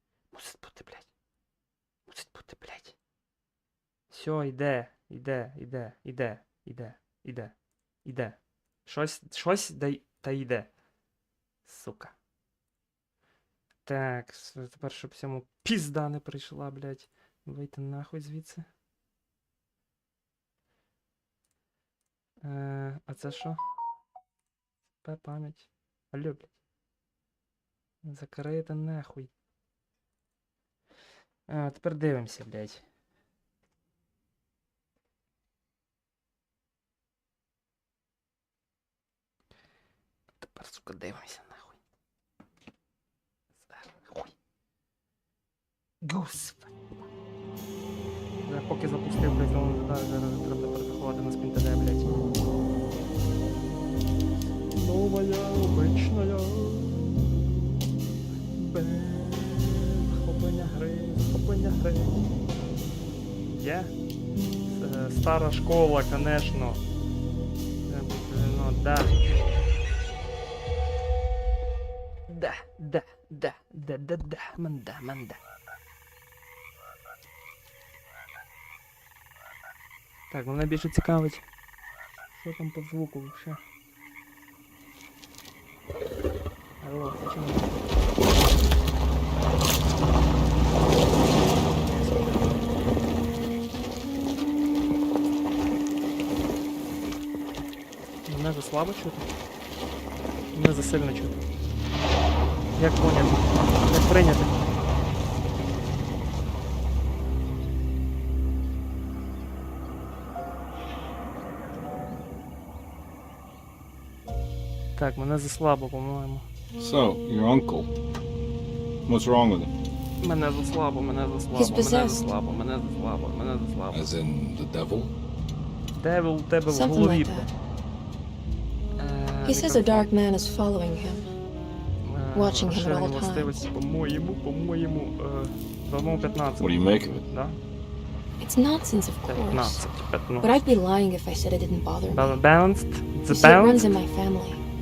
Мусить бути, блядь. Мусить бути, блядь. Все, йде, йде, йде, йде, йде, йде, йде. Щось, щось да, та йде. Сука. Так, тепер, щоб всьому пізда не прийшла, блядь. Вийти нахуй звідси. Е, а це що? Пам'ять. Алло, блядь. Закрийте нахуй. А, тепер дивимося, блядь. Тепер, сука, дивимося нахуй. Хуй. Господи. Я поки запустив, блядь, зараз, зараз треба переходити на спінтеде, блядь. Новая обичная. Без захоплення гри, захоплення гри. Є? С- Стара школа. Е, Ну, да. Да, да, да, да, да, да, манда, манда. Так, мене більше цікавить. Що там по звуку вообще? Алло, це слабо чути? Мене за сильно чути. Як поняти? Як прийняти? Так, мене за слабо, по-моєму. So, your uncle. What's wrong with him? Мене за слабо, мене за слабо, мене за possessed. слабо, мене за слабо, мене за слабо. As in the devil? Девил у тебе в Something голові. like that. He says a dark man is following him. Uh, watching him at all times. Э, what do you make of it? It's nonsense, of course. But I'd be lying if I said it didn't bother me. Balanced? It's a balance? runs in my family.